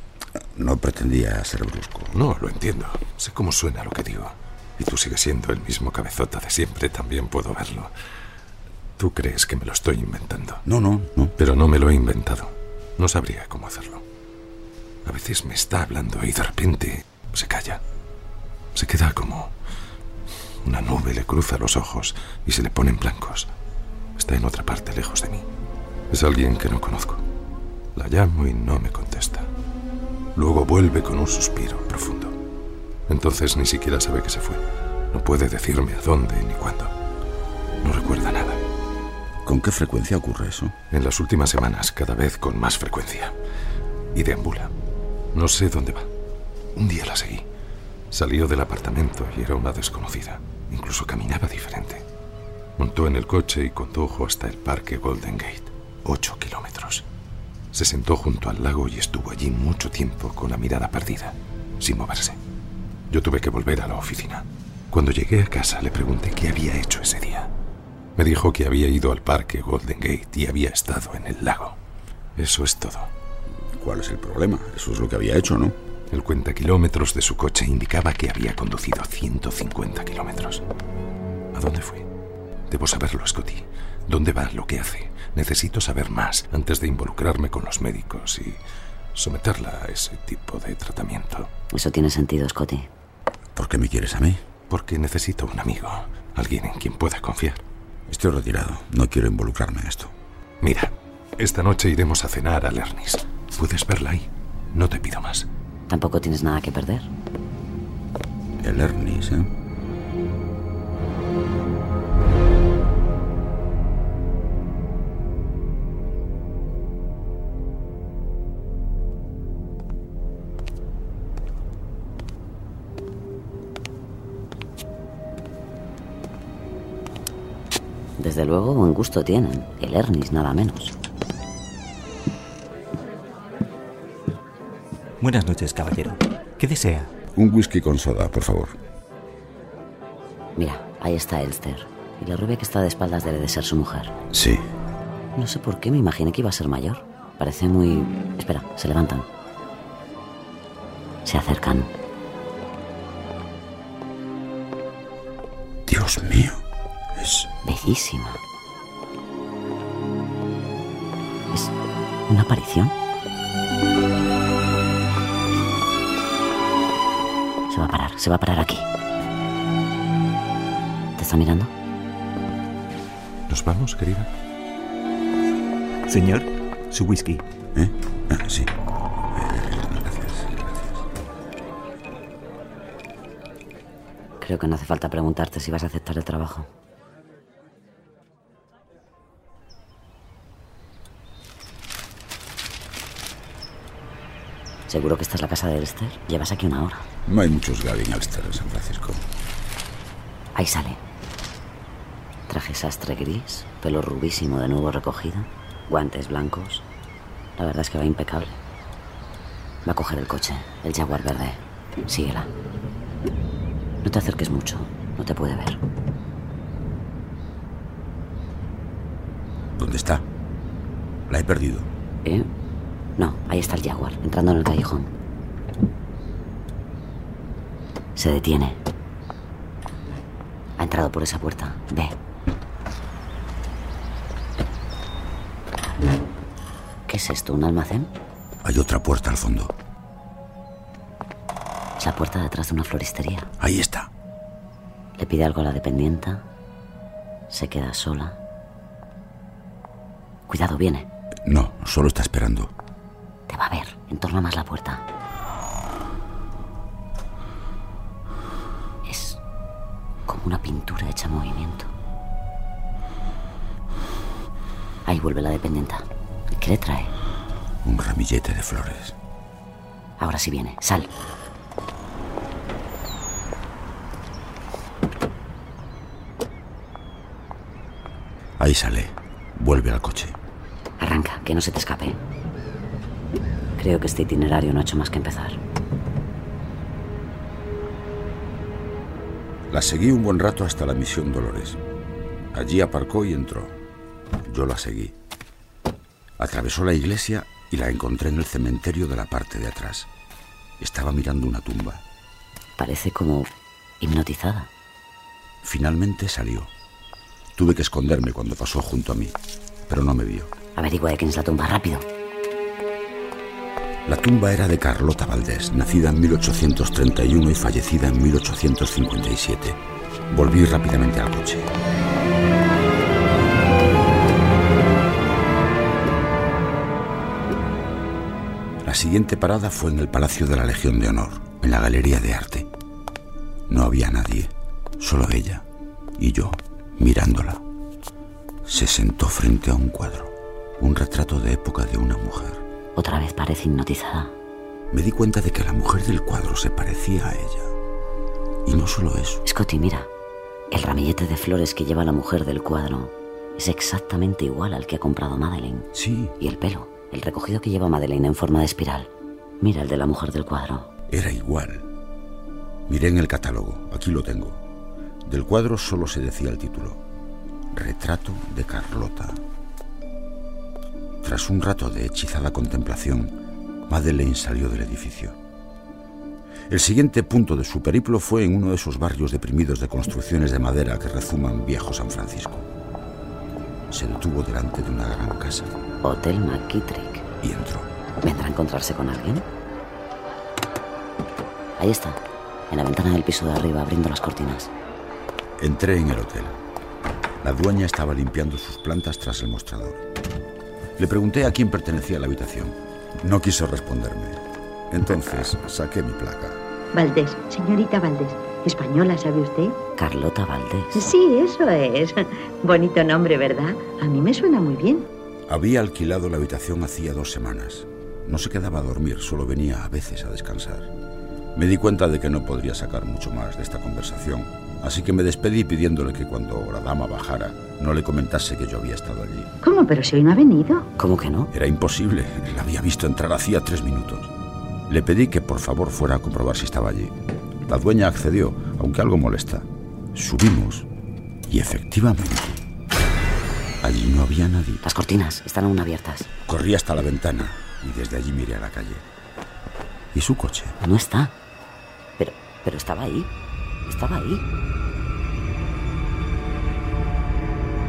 no pretendía ser brusco. No, lo entiendo. Sé cómo suena lo que digo. Y tú sigues siendo el mismo cabezota de siempre, también puedo verlo. Tú crees que me lo estoy inventando. No, no, no. Pero no me lo he inventado. No sabría cómo hacerlo. A veces me está hablando y de repente se calla. Se queda como... Una nube le cruza los ojos y se le ponen blancos. Está en otra parte, lejos de mí. Es alguien que no conozco. La llamo y no me contesta. Luego vuelve con un suspiro profundo. Entonces ni siquiera sabe que se fue. No puede decirme a dónde ni cuándo. No recuerda nada. ¿Con qué frecuencia ocurre eso? En las últimas semanas, cada vez con más frecuencia. Y deambula. No sé dónde va. Un día la seguí. Salió del apartamento y era una desconocida. Incluso caminaba diferente. Montó en el coche y condujo hasta el parque Golden Gate, ocho kilómetros. Se sentó junto al lago y estuvo allí mucho tiempo con la mirada perdida, sin moverse. Yo tuve que volver a la oficina. Cuando llegué a casa le pregunté qué había hecho ese día. Me dijo que había ido al parque Golden Gate y había estado en el lago. Eso es todo. ¿Cuál es el problema? Eso es lo que había hecho, ¿no? El cuenta kilómetros de su coche indicaba que había conducido 150 kilómetros. ¿A dónde fue? Debo saberlo, Scotty. ¿Dónde va? ¿Lo que hace? Necesito saber más antes de involucrarme con los médicos y someterla a ese tipo de tratamiento. Eso tiene sentido, Scotty. ¿Por qué me quieres a mí? Porque necesito un amigo, alguien en quien pueda confiar. Estoy retirado. No quiero involucrarme en esto. Mira, esta noche iremos a cenar a Lernis. Puedes verla ahí. No te pido más. Tampoco tienes nada que perder. El Ernis, ¿eh? Desde luego, buen gusto tienen. El Ernis, nada menos. Buenas noches, caballero. ¿Qué desea? Un whisky con soda, por favor. Mira, ahí está Elster. Y la rubia que está de espaldas debe de ser su mujer. Sí. No sé por qué me imaginé que iba a ser mayor. Parece muy... Espera, se levantan. Se acercan. Dios mío. Es... Bellísima. ¿Es una aparición? Se va a parar, se va a parar aquí. ¿Te está mirando? ¿Nos vamos, querida? Señor, su whisky. ¿Eh? Ah, sí. Eh, Gracias, gracias. Creo que no hace falta preguntarte si vas a aceptar el trabajo. ¿Seguro que esta es la casa de Elster? Llevas aquí una hora. No hay muchos Gavin Alster en San Francisco. Ahí sale. Traje sastre gris, pelo rubísimo de nuevo recogido, guantes blancos. La verdad es que va impecable. Va a coger el coche, el jaguar verde. Síguela. No te acerques mucho, no te puede ver. ¿Dónde está? La he perdido. ¿Eh? No, ahí está el jaguar, entrando en el callejón. Se detiene. Ha entrado por esa puerta. Ve. ¿Qué es esto? ¿Un almacén? Hay otra puerta al fondo. Es la puerta de atrás de una floristería. Ahí está. Le pide algo a la dependienta. Se queda sola. Cuidado, viene. No, solo está esperando. Te va a ver. Entorna más la puerta. Es como una pintura hecha movimiento. Ahí vuelve la dependienta. ¿Qué le trae? Un ramillete de flores. Ahora sí viene. Sal. Ahí sale. Vuelve al coche. Arranca, que no se te escape. Creo que este itinerario no ha hecho más que empezar. La seguí un buen rato hasta la misión Dolores. Allí aparcó y entró. Yo la seguí. Atravesó la iglesia y la encontré en el cementerio de la parte de atrás. Estaba mirando una tumba. Parece como hipnotizada. Finalmente salió. Tuve que esconderme cuando pasó junto a mí, pero no me vio. Averigua de quién es la tumba, rápido. La tumba era de Carlota Valdés, nacida en 1831 y fallecida en 1857. Volví rápidamente al coche. La siguiente parada fue en el Palacio de la Legión de Honor, en la Galería de Arte. No había nadie, solo ella y yo, mirándola. Se sentó frente a un cuadro, un retrato de época de una mujer. Otra vez parece hipnotizada. Me di cuenta de que la mujer del cuadro se parecía a ella. Y no solo eso. Scotty, mira. El ramillete de flores que lleva la mujer del cuadro es exactamente igual al que ha comprado Madeleine. Sí, Y el pelo, el recogido que lleva Madeleine en forma de espiral. Mira el de la mujer del cuadro. era igual. Miré en el catálogo, aquí lo tengo. Del cuadro solo se decía el título. Retrato de Carlota. Tras un rato de hechizada contemplación, Madeleine salió del edificio. El siguiente punto de su periplo fue en uno de esos barrios deprimidos de construcciones de madera que rezuman viejo San Francisco. Se detuvo delante de una gran casa Hotel McKittrick. y entró. ¿Vendrá a encontrarse con alguien? Ahí está, en la ventana del piso de arriba, abriendo las cortinas. Entré en el hotel. La dueña estaba limpiando sus plantas tras el mostrador. Le pregunté a quién pertenecía la habitación. No quiso responderme. Entonces saqué mi placa. Valdés, señorita Valdés. ¿Española sabe usted? Carlota Valdés. Sí, eso es. Bonito nombre, ¿verdad? A mí me suena muy bien. Había alquilado la habitación hacía dos semanas. No se quedaba a dormir, solo venía a veces a descansar. Me di cuenta de que no podría sacar mucho más de esta conversación, así que me despedí pidiéndole que cuando la dama bajara no le comentase que yo había estado allí. ¿Cómo? Pero si hoy no ha venido. ¿Cómo que no? Era imposible, la había visto entrar hacía tres minutos. Le pedí que por favor fuera a comprobar si estaba allí. La dueña accedió, aunque algo molesta. Subimos y efectivamente allí no había nadie. Las cortinas están aún abiertas. Corrí hasta la ventana y desde allí miré a la calle. ¿Y su coche? No está. Pero, pero estaba ahí. Estaba ahí.